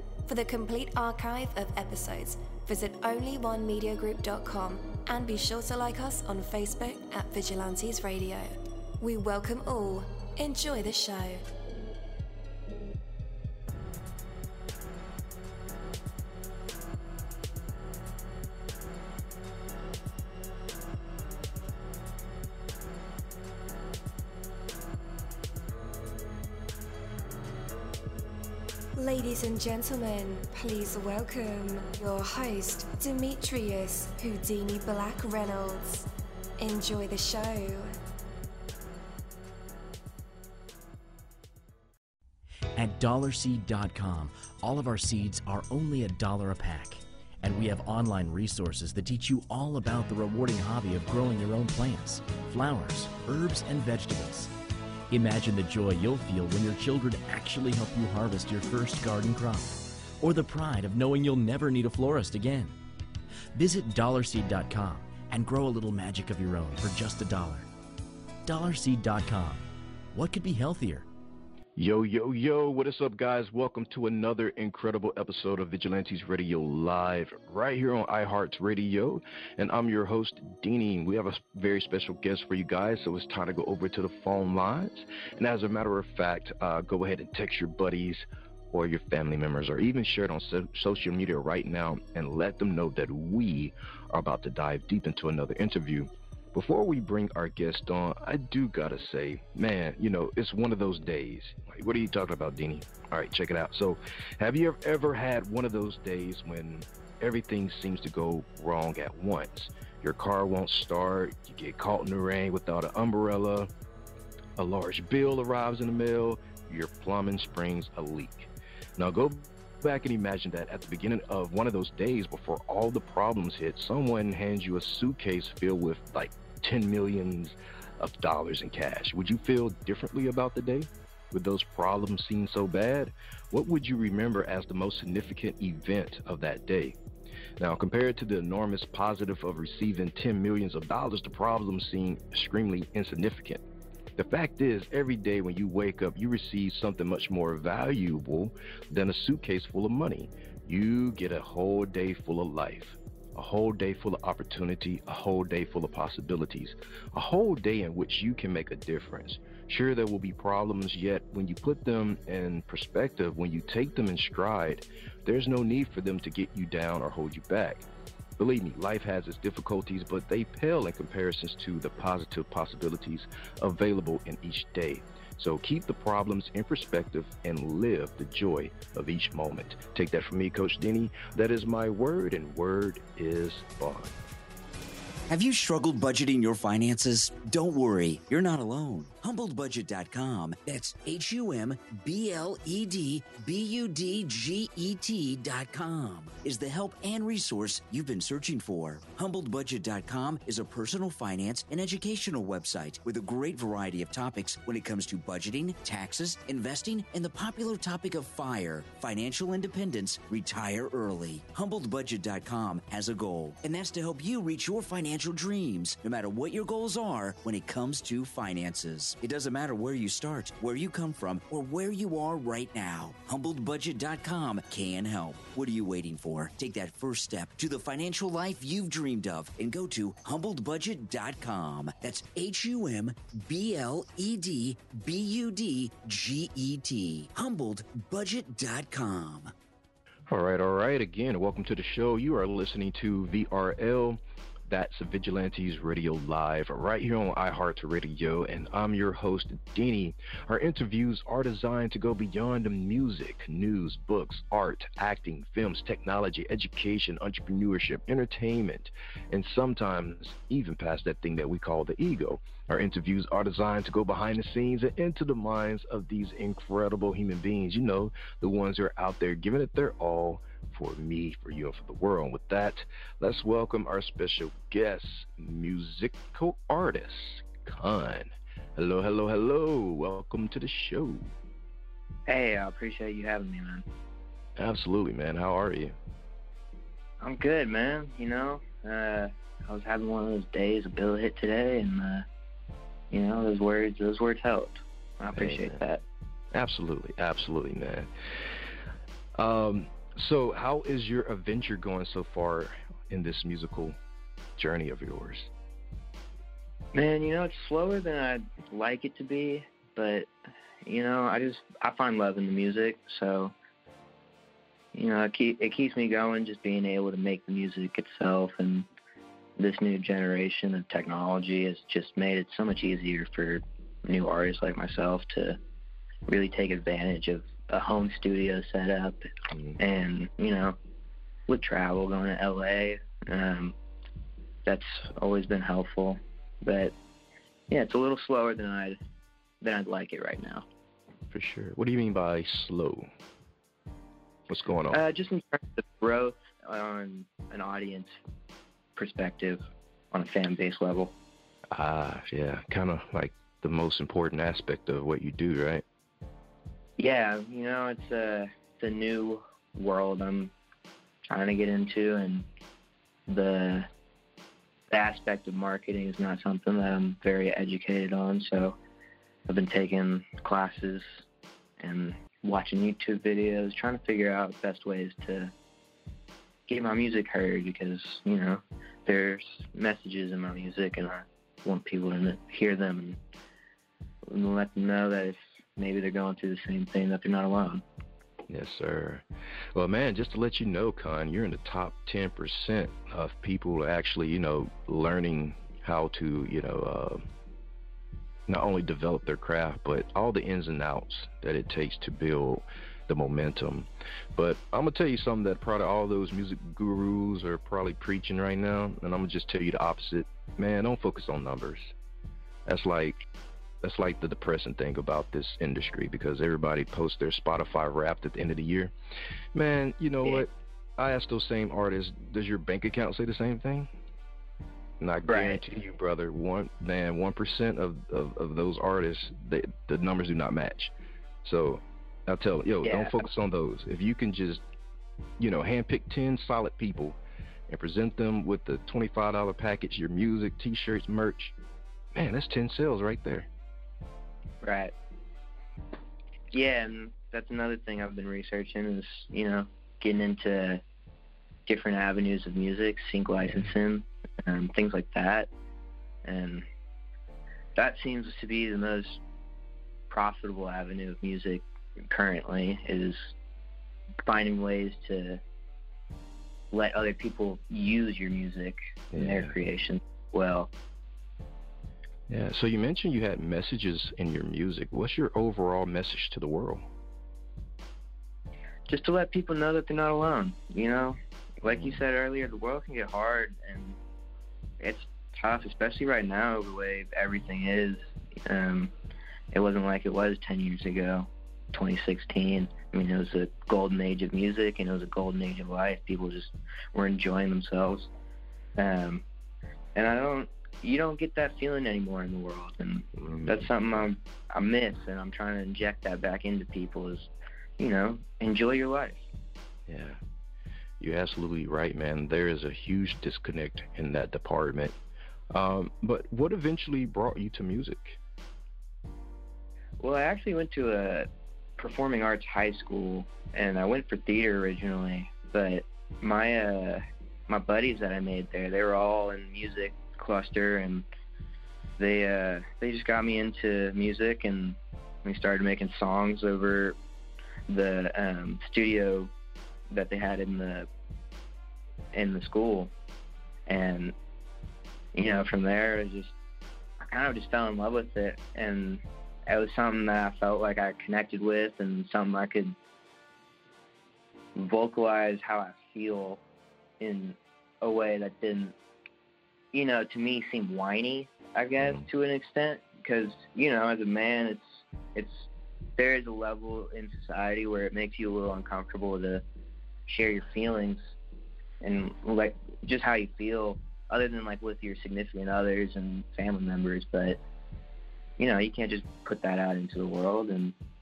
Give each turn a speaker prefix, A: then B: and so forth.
A: For the complete archive of episodes, visit onlyonemediagroup.com and be sure to like us on Facebook at Vigilantes Radio. We welcome all. Enjoy the show. And gentlemen, please welcome your host, Demetrius Houdini Black Reynolds. Enjoy the show.
B: At dollarseed.com, all of our seeds are only a dollar a pack. And we have online resources that teach you all about the rewarding hobby of growing your own plants, flowers, herbs, and vegetables. Imagine the joy you'll feel when your children actually help you harvest your first garden crop, or the pride of knowing you'll never need a florist again. Visit dollarseed.com and grow a little magic of your own for just a dollar. Dollarseed.com. What could be healthier?
C: Yo, yo, yo, what is up, guys? Welcome to another incredible episode of Vigilantes Radio Live, right here on iHearts Radio. And I'm your host, Deanie. We have a very special guest for you guys, so it's time to go over to the phone lines. And as a matter of fact, uh, go ahead and text your buddies or your family members, or even share it on so- social media right now and let them know that we are about to dive deep into another interview. Before we bring our guest on, I do gotta say, man, you know, it's one of those days. Like, what are you talking about, Deanie? All right, check it out. So, have you ever had one of those days when everything seems to go wrong at once? Your car won't start, you get caught in the rain without an umbrella, a large bill arrives in the mail, your plumbing springs a leak. Now, go back and imagine that at the beginning of one of those days before all the problems hit, someone hands you a suitcase filled with like 10 millions of dollars in cash. Would you feel differently about the day? Would those problems seem so bad? What would you remember as the most significant event of that day? Now, compared to the enormous positive of receiving 10 millions of dollars, the problems seem extremely insignificant. The fact is, every day when you wake up, you receive something much more valuable than a suitcase full of money. You get a whole day full of life, a whole day full of opportunity, a whole day full of possibilities, a whole day in which you can make a difference. Sure, there will be problems, yet when you put them in perspective, when you take them in stride, there's no need for them to get you down or hold you back. Believe me, life has its difficulties, but they pale in comparisons to the positive possibilities available in each day. So keep the problems in perspective and live the joy of each moment. Take that from me, Coach Denny. That is my word, and word is bond.
D: Have you struggled budgeting your finances? Don't worry, you're not alone. HumbledBudget.com, that's H U M B L E D B U D G E T.com, is the help and resource you've been searching for. HumbledBudget.com is a personal finance and educational website with a great variety of topics when it comes to budgeting, taxes, investing, and the popular topic of FIRE, financial independence, retire early. HumbledBudget.com has a goal, and that's to help you reach your financial dreams, no matter what your goals are when it comes to finances. It doesn't matter where you start, where you come from, or where you are right now. HumbledBudget.com can help. What are you waiting for? Take that first step to the financial life you've dreamed of and go to HumbledBudget.com. That's H U M B L E D B U D G E T. HumbledBudget.com.
C: All right, all right. Again, welcome to the show. You are listening to VRL, That's Vigilantes Radio Live right here on iHeartRadio, and I'm your host, Deanie. Our interviews are designed to go beyond music, news, books, art, acting, films, technology, education, entrepreneurship, entertainment, and sometimes even past that thing that we call the ego. Our interviews are designed to go behind the scenes and into the minds of these incredible human beings. You know, the ones who are out there giving it their all for me, for you, and for the world. And with that, let's welcome our special guest, musical artist, Khan. Hello, hello, hello. Welcome to the show.
E: Hey, I appreciate you having me, man.
C: Absolutely, man. How are you?
E: I'm good, man. You know, uh, I was having one of those days. A bill hit today, and uh, you know, those words, those words helped. I appreciate
C: Amen.
E: that.
C: Absolutely, absolutely, man. Um, so, how is your adventure going so far in this musical journey of yours?
E: Man, you know, it's slower than I'd like it to be, but you know, I just I find love in the music, so you know, it keep it keeps me going. Just being able to make the music itself, and this new generation of technology has just made it so much easier for new artists like myself to really take advantage of a home studio setup
C: Mm,
E: and you know with travel going to LA um that's always been helpful but yeah it's a little slower than I'd than I'd like it right now
C: For sure. What do you mean by slow? What's going on?
E: uh just in terms of growth on an audience perspective on a fan base level
C: Ah, yeah, kind of like the most important aspect of what you do, right?
E: Yeah you know it's a it's a new world I'm trying to get into and the the aspect of marketing is not something that I'm very educated on so I've been taking classes and watching YouTube videos trying to figure out best ways to get my music heard because you know there's messages in my music and I want people to hear them and, let them know that if maybe they're going through the same thing that they're not alone.
C: Yes, sir. Well, man, just to let you know, Khan, you're in the top 10% of people actually, you know, learning how to, you know, uh, not only develop their craft, but all the ins and outs that it takes to build the momentum. But I'm going to tell you something that probably all those music gurus are probably preaching right now, and I'm going to just tell you the opposite. Man, don't focus on numbers. That's like that's like the depressing thing about this industry because everybody posts their Spotify Wrapped at the end of the year. Man, you know
E: Yeah.
C: what? I ask those same artists, does your bank account say the same thing? And I
E: Right.
C: guarantee you, brother, one man, one percent of, of, of those artists, they, the numbers do not match. So I tell yo,
E: Yeah.
C: don't focus on those. If you can just, you know, handpick ten solid people and present them with the twenty-five dollar package, your music, T-shirts, merch, man, that's ten sales right there.
E: Right. Yeah, and that's another thing I've been researching is, you know, getting into different avenues of music, sync licensing, and things like that. And that seems to be the most profitable avenue of music currently is finding ways to let other people use your music in their
C: Yeah.
E: creation well.
C: Yeah. So you mentioned you had messages in your music. What's your overall message to the world?
E: just to let people know that they're not alone. You know, like you said earlier, the world can get hard and it's tough, especially right now the way everything is. Um, it wasn't like it was 10 years ago, 2016. I mean, it was a golden age of music and it was a golden age of life. People just were enjoying themselves. Um, and I don't, you don't get that feeling anymore in the world. And
C: Mm,
E: that's something I'm, I miss and I'm trying to inject that back into people is, you know, enjoy your life.
C: Yeah. You're absolutely right, man. There is a huge disconnect in that department. Um, but what eventually brought you to music?
E: Well, I actually went to a performing arts high school, and I went for theater originally. But my uh, my buddies that I made there, they were all in music cluster, and they uh, they just got me into music, and we started making songs over the um, studio that they had in the in the school, and you know, from there, it just I kind of just fell in love with it, and it was something that I felt like I connected with, and something I could vocalize how I feel in a way that didn't, you know, to me seem whiny. I guess
C: Mhm.
E: to an extent, because you know, as a man, it's it's there is a level in society where it makes you a little uncomfortable to share your feelings and like just how you feel other than like with your significant others and family members but you know you can't just put that out into the world and